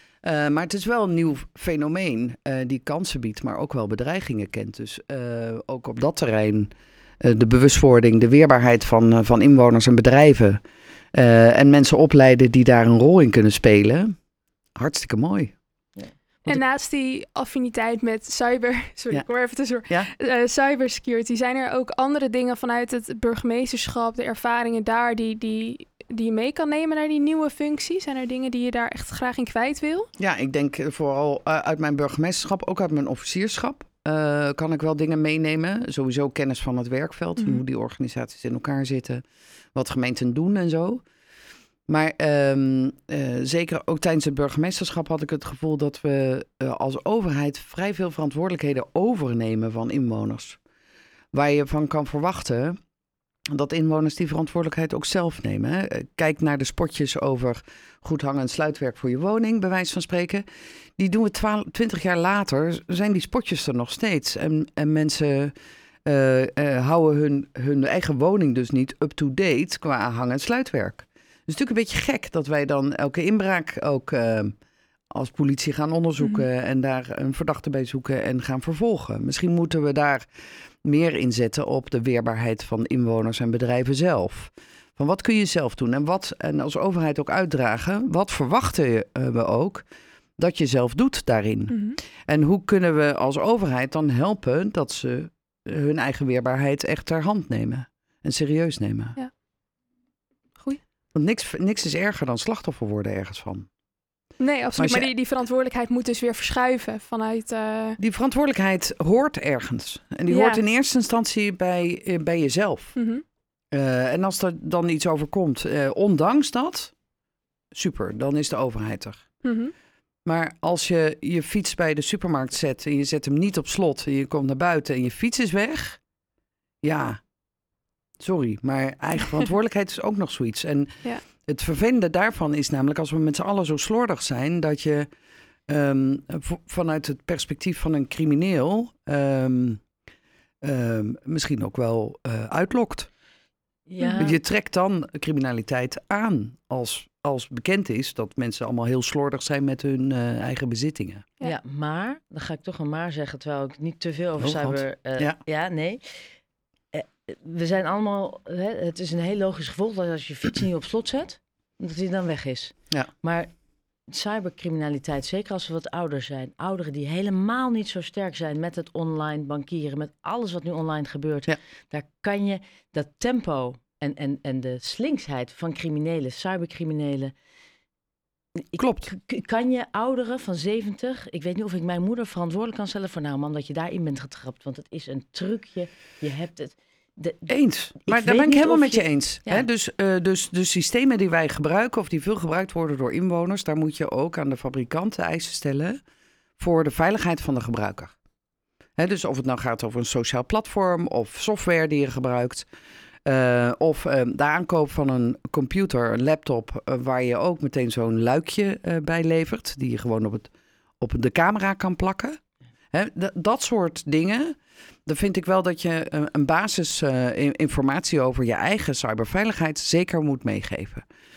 Uh, maar het is wel een nieuw fenomeen uh, die kansen biedt, maar ook wel bedreigingen kent. Dus ook op dat terrein de bewustwording, de weerbaarheid van, van inwoners en bedrijven uh, en mensen opleiden die daar een rol in kunnen spelen. Hartstikke mooi. Ja. En naast die affiniteit met cyber, sorry, ja. ik kom even tussendoor, ja? Uh, cybersecurity, zijn er ook andere dingen vanuit het burgemeesterschap, de ervaringen daar, die, die, die je mee kan nemen naar die nieuwe functie? Zijn er dingen die je daar echt graag in kwijt wil? Ja, ik denk vooral uh, uit mijn burgemeesterschap, ook uit mijn officierschap. Uh, kan ik wel dingen meenemen. Sowieso kennis van het werkveld, mm -hmm. hoe die organisaties in elkaar zitten, wat gemeenten doen en zo. Maar um, uh, zeker ook tijdens het burgemeesterschap had ik het gevoel dat we uh, als overheid vrij veel verantwoordelijkheden overnemen van inwoners. Waar je van kan verwachten dat inwoners die verantwoordelijkheid ook zelf nemen. Hè? Kijk naar de spotjes over goed hangen en sluitwerk voor je woning, bij wijze van spreken. Die doen we 12, 20 jaar later, zijn die spotjes er nog steeds. En, en mensen uh, uh, houden hun, hun eigen woning dus niet up-to-date qua hang- en sluitwerk. Het is natuurlijk een beetje gek dat wij dan elke inbraak ook uh, als politie gaan onderzoeken mm. en daar een verdachte bij zoeken en gaan vervolgen. Misschien moeten we daar meer inzetten op de weerbaarheid van inwoners en bedrijven zelf. Van wat kun je zelf doen en wat, en als overheid ook uitdragen, wat verwachten we ook dat je zelf doet daarin? Mm -hmm. En hoe kunnen we als overheid dan helpen dat ze hun eigen weerbaarheid echt ter hand nemen en serieus nemen? Ja. Goeie. Want niks, niks is erger dan slachtoffer worden ergens van. Nee, absoluut. Maar, je, maar die, die, verantwoordelijkheid moet dus weer verschuiven vanuit. Uh... Die verantwoordelijkheid hoort ergens. En die ja. hoort in eerste instantie bij, eh, bij jezelf. Mm -hmm. uh, en als er dan iets overkomt, uh, ondanks dat, super, dan is de overheid er. Mm -hmm. Maar als je je fiets bij de supermarkt zet en je zet hem niet op slot en je komt naar buiten en je fiets is weg, ja, sorry, maar eigen verantwoordelijkheid is ook nog zoiets. En ja. Het vervelende daarvan is namelijk als we met z'n allen zo slordig zijn dat je um, vanuit het perspectief van een crimineel um, um, misschien ook wel uh, uitlokt. Ja. Je trekt dan criminaliteit aan als, als bekend is dat mensen allemaal heel slordig zijn met hun uh, eigen bezittingen. Ja. ja. maar, dan ga ik toch een maar zeggen, terwijl ik niet te veel over Oh, cyber... Uh, Ja. ja, nee. We zijn allemaal... Hè, het is een heel logisch gevolg dat als je fiets niet op slot zet, dat die dan weg is. Ja. Maar cybercriminaliteit, zeker als we wat ouder zijn, ouderen die helemaal niet zo sterk zijn met het online bankieren, met alles wat nu online gebeurt, Ja. daar kan je dat tempo en, en, en de slinksheid van criminelen, cybercriminelen. Klopt. kan je ouderen van 70, ik weet niet of ik mijn moeder verantwoordelijk kan stellen voor nou man dat je daarin bent getrapt, want het is een trucje, je hebt het. De, Eens. Maar daar ben ik helemaal met je je- eens. Ja. Hè? Dus, eh, dus de systemen die wij gebruiken, of die veel gebruikt worden door inwoners, daar moet je ook aan de fabrikanten eisen stellen voor de veiligheid van de gebruiker. Hè, dus of het nou gaat over een sociaal platform of software die je gebruikt. eh, of eh, de aankoop van een computer, een laptop, eh, waar je ook meteen zo'n luikje bij levert, die je gewoon op, het, op de camera kan plakken. Dat soort dingen, dan vind ik wel dat je een, een basis eh, informatie over je eigen cyberveiligheid zeker moet meegeven.